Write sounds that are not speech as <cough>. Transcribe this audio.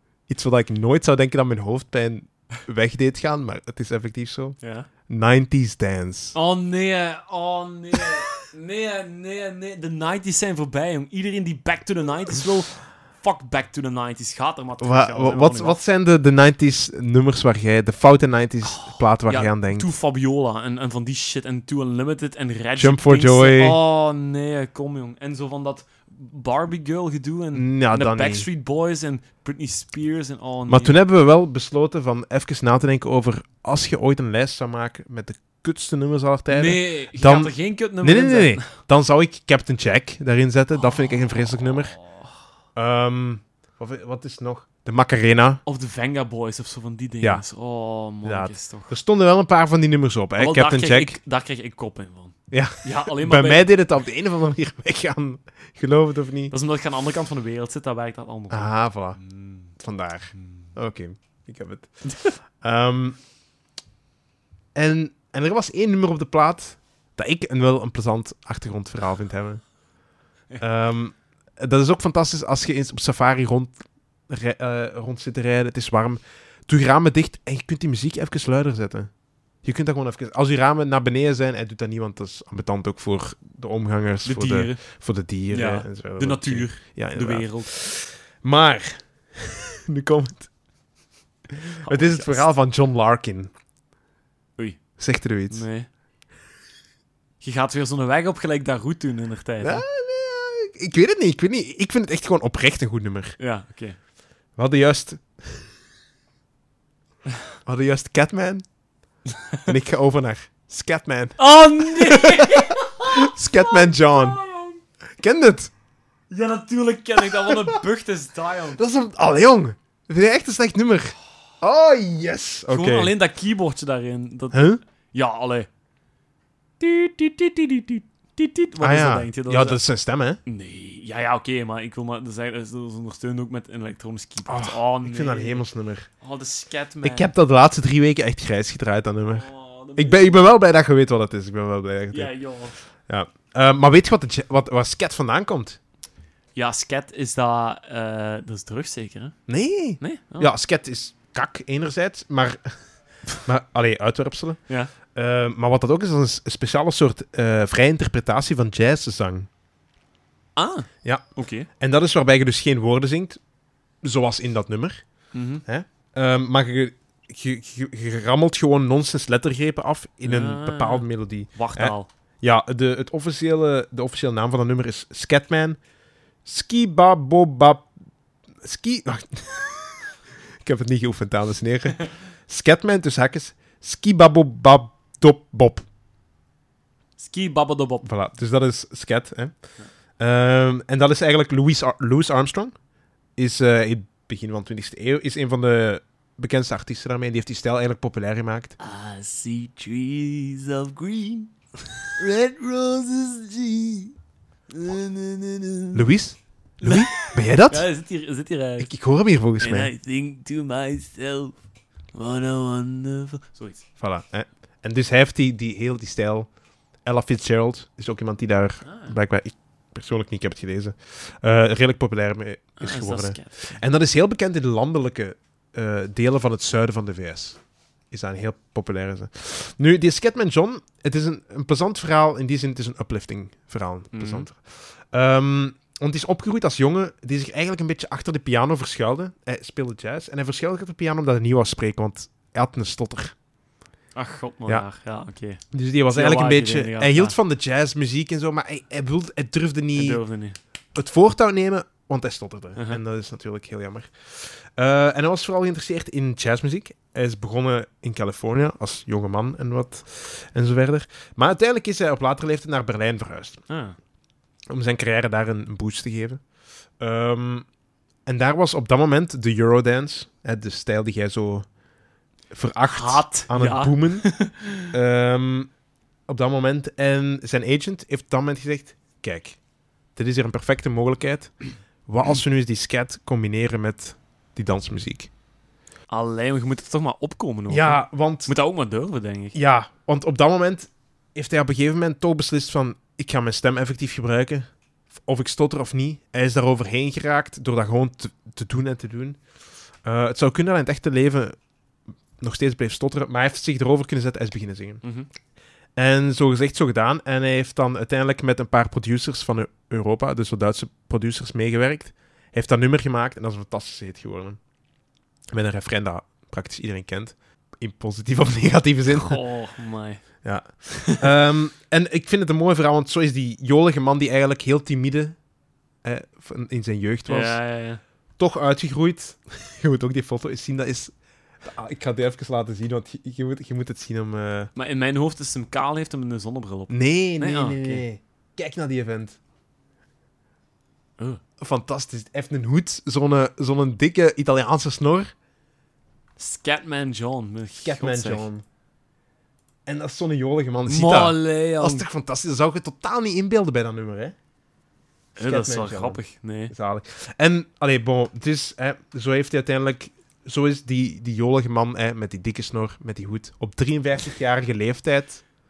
Iets wat ik nooit zou denken dat mijn hoofdpijn <laughs> weg deed gaan, maar het is effectief zo. Ja. 90s Dance. Oh nee, oh nee. Nee, nee, nee. De 90s zijn voorbij, jong. Iedereen die back to the 90s wil, fuck back to the 90s. Gaat er maar terug. Wa- ja, we wa- zijn wat, er wat zijn de, de 90s nummers waar jij, de foute 90s platen waar Oh, ja, jij aan nog. denkt? To Fabiola en, en van die shit. En To Unlimited en Red Jump for Joy. Oh nee, kom jong. En zo van dat Barbie Girl gedoe en, Nou, en de dan niet. Backstreet Boys en Britney Spears en oh nee. Maar toen hebben we wel besloten van even na te denken over als je ooit een lijst zou maken met de kutste nummers aller tijden. Nee, je dan- gaat er geen kut nummer nee, nee, nee, nee. Dan zou ik Captain Jack daarin zetten. Dat vind ik echt een vreselijk nummer. Oh. Ehm, wat, wat is het nog? De Macarena. Of de Venga Boys of zo van die dingen. Ja. Oh man, Inderdaad. is toch. Er stonden wel een paar van die nummers op. Hè? Wel, Captain daar kreeg Jack. Ik, daar kreeg ik kop in van. Ja. Ja, alleen maar bij bij- mij deed het op de een of andere manier <laughs> weggaan. Geloof het of niet. Dat is omdat ik aan de andere kant van de wereld zit, daar werkt dat anders. Ah, voilà. Mm, Vandaar. mm. Oké, ik heb het. <laughs> Ehm, en, en er was één nummer op de plaat dat ik een, wel een plezant achtergrondverhaal vind hebben. Ehm, dat is ook fantastisch als je eens op safari rond, rij- eh, rond zit te rijden. Het is warm. Doe je ramen dicht en je kunt die muziek even luider zetten. Je kunt dat gewoon even... Als je ramen naar beneden zijn, en doet dat niet, want dat is ambetant ook voor de omgangers, De voor, De, dieren, voor de dieren. Ja, en zo. de natuur, Ja, de inderdaad. wereld. Maar, <laughs> nu komt het. het is het verhaal van John Larkin. Oh, Oei. Zegt er u iets? Nee. Je gaat weer zo'n weg op gelijk daar goed doen in de tijd. hè? Ja, nee, ik- ik weet het niet. Ik, weet niet. ik vind het echt gewoon oprecht een goed nummer. Ja, oké. We hadden juist... We hadden juist Catman. en ik ga over naar Scatman. Oh <laughs> nee! Scatman John. Ken dit? Ja, natuurlijk ken ik dat. Wat een bucht is dat, jong. Dat is een... Allee, jong. Dat vind je echt een slecht nummer. Oh, yes. Oké. Gewoon alleen dat keyboardje daarin. Dat... Huh? Ja, allee. Tiet, tiet, tiet, tiet, tiet, tiet, tiet. Wat Ah is dat, ja. denk je? ja, dat is zijn stem, hè. Nee. Ja, ja, oké, maar ik wil maar... Dat is eigenlijk- dat is ondersteund ook met een elektronisch keyboard. Oh, Oh, nee. Ik vind dat een hemelsnummer. Oh, de Scatman. Ik heb dat de laatste drie weken echt grijs gedraaid, dat nummer. Oh, dat Ik ben, ik ben wel blij dat je weet wat het is. Ik ben wel blij dat je het Ja, weet. joh. Eh, maar weet je wat, het, wat waar Scat vandaan komt? Ja, scat is dat... eh, dat is drugs zeker, hè? Nee. Nee? Oh. Ja, Scat is kak, enerzijds. Maar... <laughs> maar allee, uitwerpselen. Ja. Eh, maar wat dat ook is, dat is een speciale soort eh, vrije interpretatie van jazzzang. Ah. Ja. Oké. En dat is waarbij je dus geen woorden zingt, zoals in dat nummer. Mhm. Ehm, maar je, je, je, je rammelt gewoon nonsens lettergrepen af in een Ah. bepaalde melodie. Wachtaal. Ja, de, het officiële, de officiële naam van dat nummer is Scatman. Skibabobab... Ski... Wacht. <laughs> Ik heb het niet geoefend, dames en heren. Scatman, tussen haakjes. Skibabobabdopbob. Ski babbadobob. Voilà, dus dat is Scat, hè. Ehm, en dat is eigenlijk Louis, Ar- Louis Armstrong. Is eh, in het begin van de 20e eeuw is een van de bekendste artiesten daarmee. Die heeft die stijl eigenlijk populair gemaakt. I see trees of green, red roses G. Louis? Louis? Ben jij dat? Ja, hij zit hier, hij zit hier eigenlijk. Ik, ik hoor hem hier volgens mij. And I think to myself, what a wonderful... Zoiets. Voilà. Hè. En dus hij heeft die, die heel die stijl. Ella Fitzgerald is ook iemand die daar Ah, blijkbaar, ik persoonlijk niet, ik heb het gelezen, eh, redelijk populair mee ah, is dat geworden. scat? en dat is heel bekend in de landelijke eh, delen van het zuiden van de VS. Is dat een heel populaire. ze. Nu, die Scatman John, het is een, een plezant verhaal. In die zin, het is een uplifting verhaal. een Mhm. Plezant. Ehm, want hij is opgegroeid als jongen die zich eigenlijk een beetje achter de piano verschuilde. Hij speelde jazz en hij verschuilde zich achter de piano omdat hij niet wou spreken, want hij had een stotter. Ach, god, maar Ja. ja, ja oké. Dus die was Heel eigenlijk een laag beetje... gereden, ja. Hij hield Ja. van de jazzmuziek en zo, maar hij, hij, wilde, hij durfde Ik niet durfde niet. het voortouw nemen, want hij stotterde. Uh-huh. En dat is natuurlijk heel jammer. Eh, en hij was vooral geïnteresseerd in jazzmuziek. Hij is begonnen in Californië als jonge man en wat en zo verder. Maar uiteindelijk is hij op latere leeftijd naar Berlijn verhuisd. Ah. Om zijn carrière daar een een boost te geven. Ehm, en daar was op dat moment de Eurodance, hè, de stijl die jij zo veracht Haat. aan het <laughs> ja. boomen. Ehm, op dat moment. En zijn agent heeft op dat moment gezegd: Kijk, dit is hier een perfecte mogelijkheid. Wat als we nu eens die scat combineren met die dansmuziek? Alleen, je moet er toch maar opkomen hoor. Je Ja, want, moet dat ook maar durven, denk ik. ja, want op dat moment heeft hij op een gegeven moment toch beslist van... Ik ga mijn stem effectief gebruiken. of ik stotter of niet, hij is daar overheen geraakt door dat gewoon te, te doen en te doen. Eh, het zou kunnen dat hij in het echte leven nog steeds bleef stotteren, maar hij heeft zich erover kunnen zetten en is beginnen zingen. Mhm. <laughs> En zo gezegd, zo gedaan. En hij heeft dan uiteindelijk met een paar producers van Eu- Europa, dus wat Duitse producers, meegewerkt. Hij heeft dat nummer gemaakt en dat is een fantastische hit geworden. Met een refrein dat praktisch iedereen kent. In positieve of negatieve zin. Oh, my. Ja. Ehm, en ik vind het een mooi verhaal, want zo is die jolige man die eigenlijk heel timide eh, van- in zijn jeugd was, Ja, ja, ja. toch uitgegroeid. <laughs> je moet ook die foto eens zien, dat is... Ah, Ik ga het even laten zien, want je, je moet, je moet het zien om... eh, Maar in mijn hoofd is hem kaal, heeft hem een zonnebril op. Nee, nee, nee. Nee? Ah, nee, oké. nee. Kijk naar die event. Oh. Fantastisch. Hij heeft een hoed, zo'n eh, zo'n dikke Italiaanse snor. Scatman John. mijn Catman god, zeg. John. En dat is zo'n jolige man. Ziet dat? Molle, Jan. dat is toch fantastisch? Dat zou je totaal niet inbeelden bij dat nummer, hè? Eh, dat is wel Scatman John. grappig. Nee. Zalig. En, allee, bon, het is, hè, zo heeft hij uiteindelijk... Zo is die, die jolige man hè, met die dikke snor, met die hoed, op 53-jarige leeftijd,